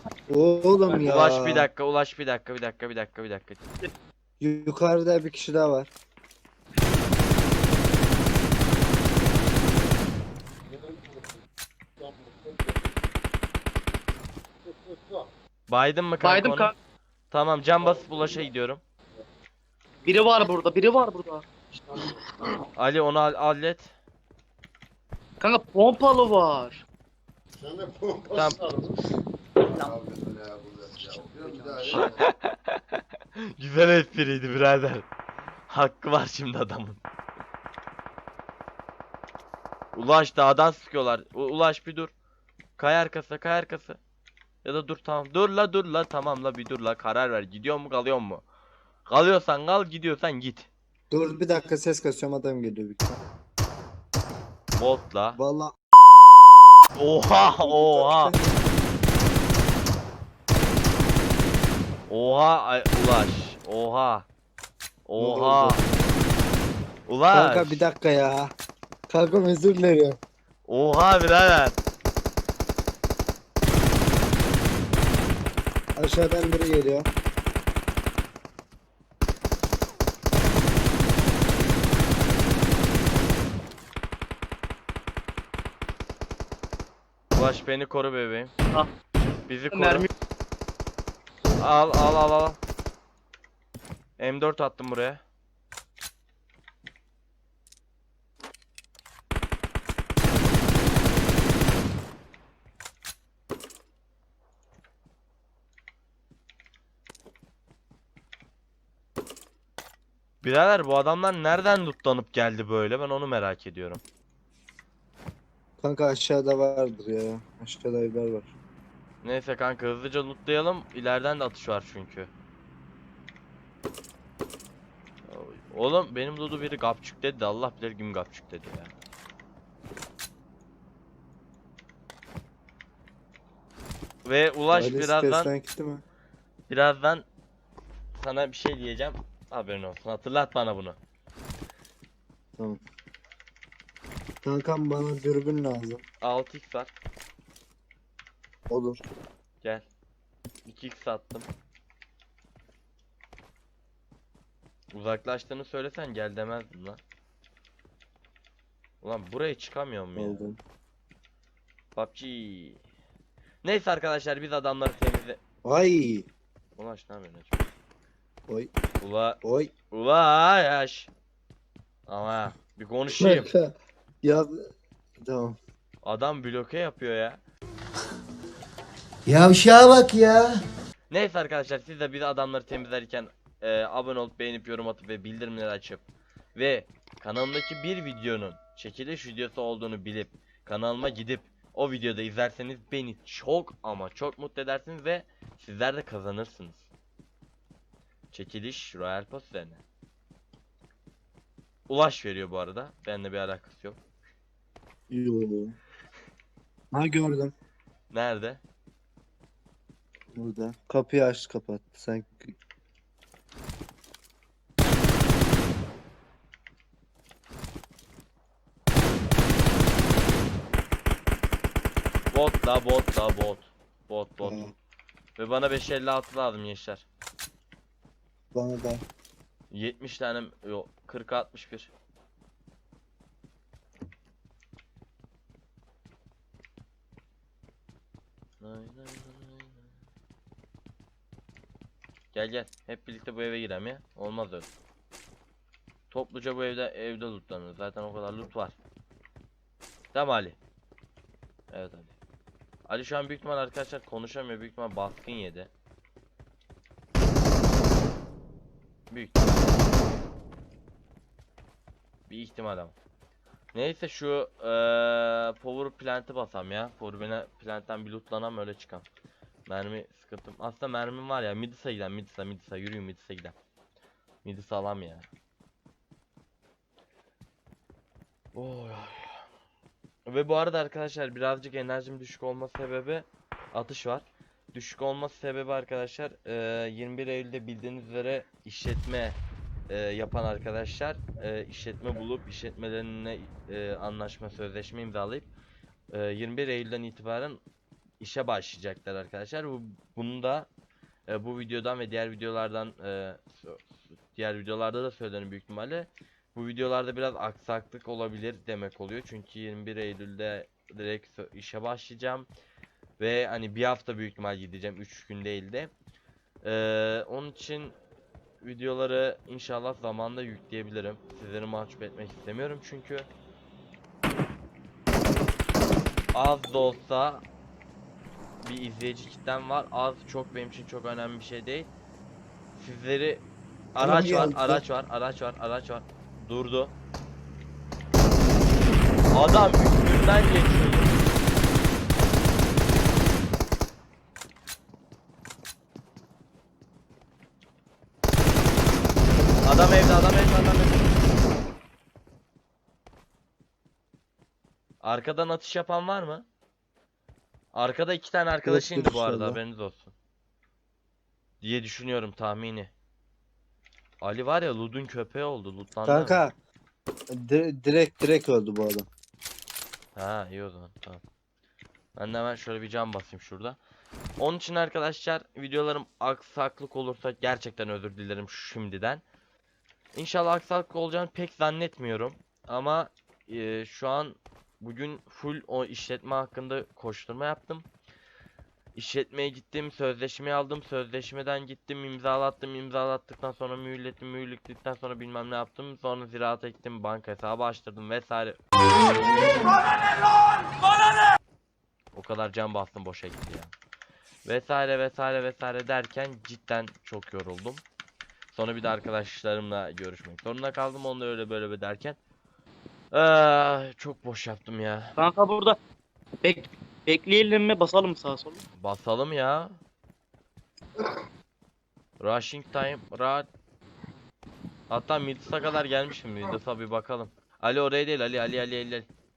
Oğlum ya. Ulaş bir dakika, ulaş bir dakika, bir dakika, bir dakika, bir dakika. Yukarıda bir kişi daha var. Baydın mı kanka Baydım onu? kanka. Tamam can basıp ulaşa gidiyorum. Biri var burada. Biri var burada. Ali onu al hallet. Kanka pompalı var. Tamam. Güzel espriydi birader. Hakkı var şimdi adamın. Ulaş dağdan sıkıyorlar. U- Ulaş bir dur. Kay arkası, kay arkası. Ya da dur tamam. Dur la dur la tamam la bir dur la karar ver. Gidiyor mu kalıyor mu? Kalıyorsan kal gidiyorsan git. Dur bir dakika ses kasıyorum adam geliyor bir tane. Botla. Valla. Oha oha. Oha ay, ulaş. Oha. Oha. Ulaş. Kanka bir dakika ya. Kanka özür dilerim. Oha birader. Aşağıdan biri geliyor. Ulaş beni koru bebeğim. Ah. Bizi koru. Mermi Al al al al. M4 attım buraya. Birader bu adamlar nereden lootlanıp geldi böyle ben onu merak ediyorum. Kanka aşağıda vardır ya. Aşağıda evler var. Neyse kanka hızlıca lootlayalım. İleriden de atış var çünkü. Oğlum benim Dudu biri gapçuk dedi de Allah bilir kim gapçuk dedi ya. Ve Ulaş Ailesi birazdan gitti mi? birazdan sana bir şey diyeceğim. Haberin olsun. Hatırlat bana bunu. Tamam. Kankam bana dürbün lazım. 6x var. Olur. Gel. 2x attım. Uzaklaştığını söylesen gel demezdim lan. Ulan buraya çıkamıyorum ya. Oldum. PUBG. Neyse arkadaşlar biz adamları temizle... Ay. Ulaş ne yapıyorsun? Oy. Ula... Oy. Ula yaş. Ama bir konuşayım. ya tamam. Adam bloke yapıyor ya. Yavşağa bak ya. Neyse arkadaşlar siz de biz adamları temizlerken e, abone olup beğenip yorum atıp ve bildirimleri açıp ve kanalımdaki bir videonun çekiliş videosu olduğunu bilip kanalıma gidip o videoda izlerseniz beni çok ama çok mutlu edersiniz ve sizler de kazanırsınız. Çekiliş Royal Pass üzerine. Ulaş veriyor bu arada. Benimle bir alakası yok. Yo. Ha gördüm. Nerede? Burada. Kapıyı aç kapat. Sen Bot la bot la bot. Bot bot. Hı. Ve bana 556 lazım gençler. bana da 70 tane yok 40 61. Gel gel hep birlikte bu eve girelim ya. Olmaz öyle. Topluca bu evde evde lootlanır. Zaten o kadar loot var. Mi Ali? Evet Ali. Ali şu an büyük ihtimal arkadaşlar konuşamıyor. Büyük ihtimal baskın yedi. Büyük. Bir ihtimal ama. Neyse şu eee power plant'ı basam ya. Power plant'ten bir lootlanam öyle çıkam. Mermi sıkıntım. Aslında mermim var ya. Midis'a giden Midis'a Midis'a yürüyün Midis'a giden. Midis alam ya. Oy. Ve bu arada arkadaşlar birazcık enerjim düşük olma sebebi atış var. Düşük olması sebebi arkadaşlar eee, 21 Eylül'de bildiğiniz üzere işletme eee, yapan arkadaşlar eee, işletme bulup işletmelerine anlaşma sözleşme imzalayıp eee, 21 Eylül'den itibaren işe başlayacaklar arkadaşlar. Bu bunu da eee, bu videodan ve diğer videolardan sö- diğer videolarda da söylerim büyük ihtimalle. Bu videolarda biraz aksaklık olabilir demek oluyor. Çünkü 21 Eylül'de direkt işe başlayacağım. Ve hani bir hafta büyük ihtimal gideceğim 3 gün değil de. Ee, onun için videoları inşallah zamanda yükleyebilirim. Sizleri mahcup etmek istemiyorum çünkü. Az da olsa bir izleyici kitlem var. Az çok benim için çok önemli bir şey değil. Sizleri araç var, araç var, araç var, araç var. Durdu. Adam üstünden geçiyor. Adam evde, adam evde, adam evde. Arkadan atış yapan var mı? Arkada iki tane arkadaşı indi bu arada haberiniz olsun. Diye düşünüyorum tahmini. Ali var ya Lud'un köpeği oldu. Lud'landı mı? Kanka di- direkt direkt öldü bu adam. Ha iyi o zaman tamam. Ben de hemen şöyle bir cam basayım şurada. Onun için arkadaşlar videolarım aksaklık olursa gerçekten özür dilerim şimdiden. İnşallah aksaklık olacağını pek zannetmiyorum. Ama e, şu an bugün full o işletme hakkında koşturma yaptım. İşletmeye gittim, sözleşmeyi aldım, sözleşmeden gittim, imzalattım, imzalattıktan sonra mühürlettim, mühürlettikten sonra bilmem ne yaptım. Sonra ziraata gittim, banka hesabı açtırdım vesaire. O kadar can bastım boşa gitti ya. Vesaire vesaire vesaire derken cidden çok yoruldum. Sonra bir de arkadaşlarımla görüşmek zorunda kaldım. Onu da öyle böyle derken. Eee, çok boş yaptım ya. Kanka burada bek bekleyelim mi basalım mı sağa sola? Basalım ya. Rushing time rahat. Hatta Midas'a kadar gelmişim. Midas'a bir bakalım. Ali oraya değil Ali Ali Ali Ali.